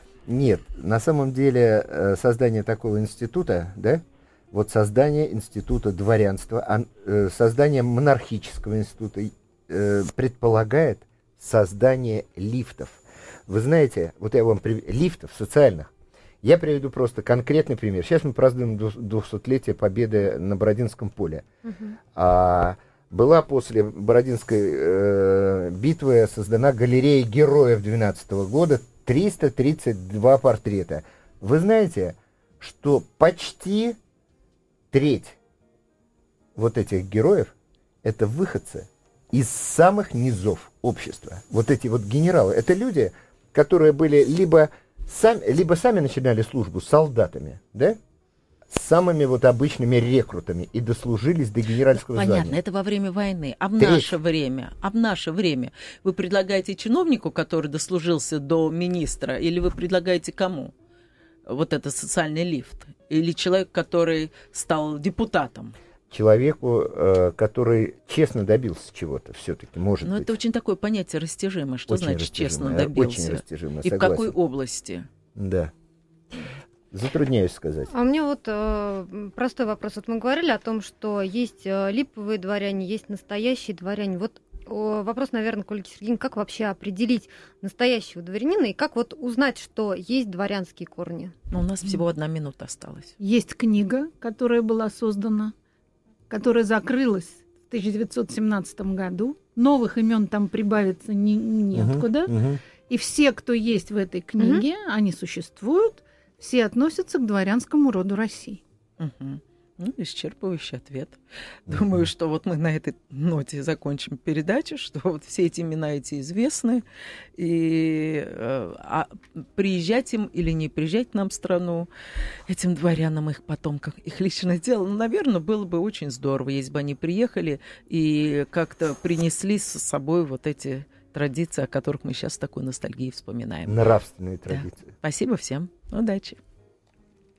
Нет, на самом деле э, создание такого института, да, вот создание института дворянства, э, создание монархического института э, предполагает создание лифтов. Вы знаете, вот я вам прив... лифтов социальных. Я приведу просто конкретный пример. Сейчас мы празднуем 200-летие победы на Бородинском поле. Мгм. А, была после Бородинской э, битвы создана галерея героев 12 года, 332 портрета. Вы знаете, что почти треть вот этих героев это выходцы из самых низов общества. Вот эти вот генералы, это люди, которые были либо сами, либо сами начинали службу солдатами, да, самыми вот обычными рекрутами и дослужились до генеральского Понятно, звания. это во время войны. А в Треть. наше время, а в наше время вы предлагаете чиновнику, который дослужился до министра, или вы предлагаете кому? Вот это социальный лифт. Или человек, который стал депутатом. Человеку, э, который честно добился чего-то, все-таки может Но быть. Ну, это очень такое понятие растяжимое. Что Очень значит честно растяжимое, добился? Очень растяжимое, И в согласен. какой области? Да. Затрудняюсь сказать. А у меня вот э, простой вопрос. Вот мы говорили о том, что есть э, липовые дворяне, есть настоящие дворяне. Вот э, вопрос, наверное, к Ольге Сергеевне, как вообще определить настоящего дворянина и как вот узнать, что есть дворянские корни? Ну, у нас всего одна минута осталась. Есть книга, которая была создана, которая закрылась в 1917 году. Новых имен там прибавиться не, неоткуда. Мгм. И все, кто есть в этой книге, они существуют, все относятся к дворянскому роду России. Мгм. Ну, исчерпывающий ответ. Думаю, что вот мы на этой ноте закончим передачу, что вот все эти имена эти известны, и э, а приезжать им или не приезжать к нам в страну, этим дворянам, их потомкам, их личное дело, ну, наверное, было бы очень здорово, если бы они приехали и как-то принесли с собой вот эти традиции, о которых мы сейчас с такой ностальгией вспоминаем. Нравственные традиции. Да. Спасибо всем. Удачи.